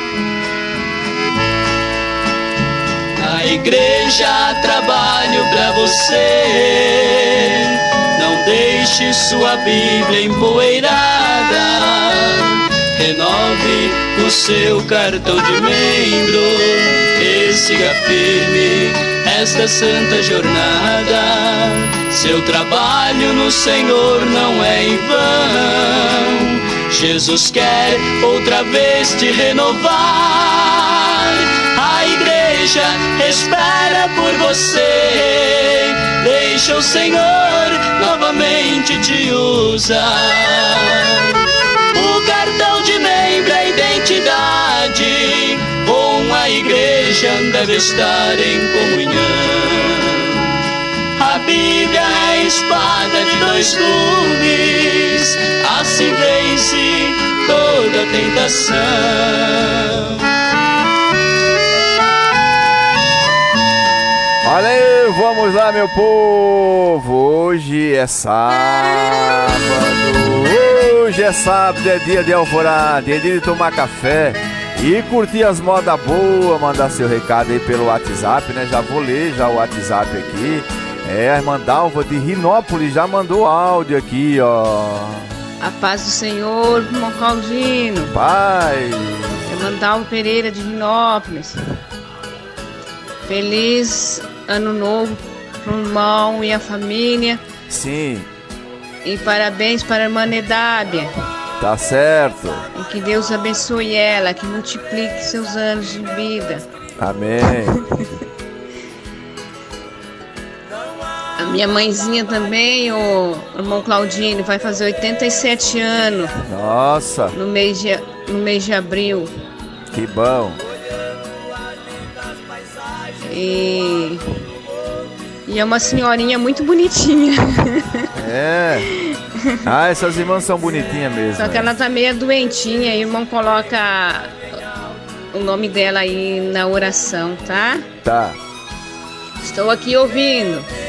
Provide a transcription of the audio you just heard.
Igreja trabalho pra você. Não deixe sua Bíblia empoeirada. Renove o seu cartão de membro e siga firme esta santa jornada. Seu trabalho no Senhor não é em vão. Jesus quer outra vez te renovar. Igreja espera por você. Deixa o Senhor novamente te usar. O cartão de membro é identidade. Com a igreja deve estar em comunhão. A Bíblia é a espada de dois gumes, assim vence toda tentação. Olha aí, vamos lá, meu povo. Hoje é sábado. Hoje é sábado, é dia de alvorada, é dia de tomar café e curtir as modas boas. Mandar seu recado aí pelo WhatsApp, né? Já vou ler já o WhatsApp aqui. É, a irmã Dalva de Rinópolis já mandou áudio aqui, ó. A paz do Senhor, irmão Claudino. Pai, É Mandal Pereira de Rinópolis. Feliz ano novo pro irmão e a família. sim, E parabéns para a irmã Nedábia. tá certo. E que Deus abençoe ela, que multiplique seus anos de vida. Amém. A minha mãezinha também, o irmão Claudino, vai fazer 87 anos Nossa, no mês de, no mês de abril. que bom. E, e é uma senhorinha muito bonitinha. É. Ah, essas irmãs são bonitinhas mesmo. Só que né? ela tá meio doentinha, e o irmão coloca o nome dela aí na oração, tá? Tá. Estou aqui ouvindo.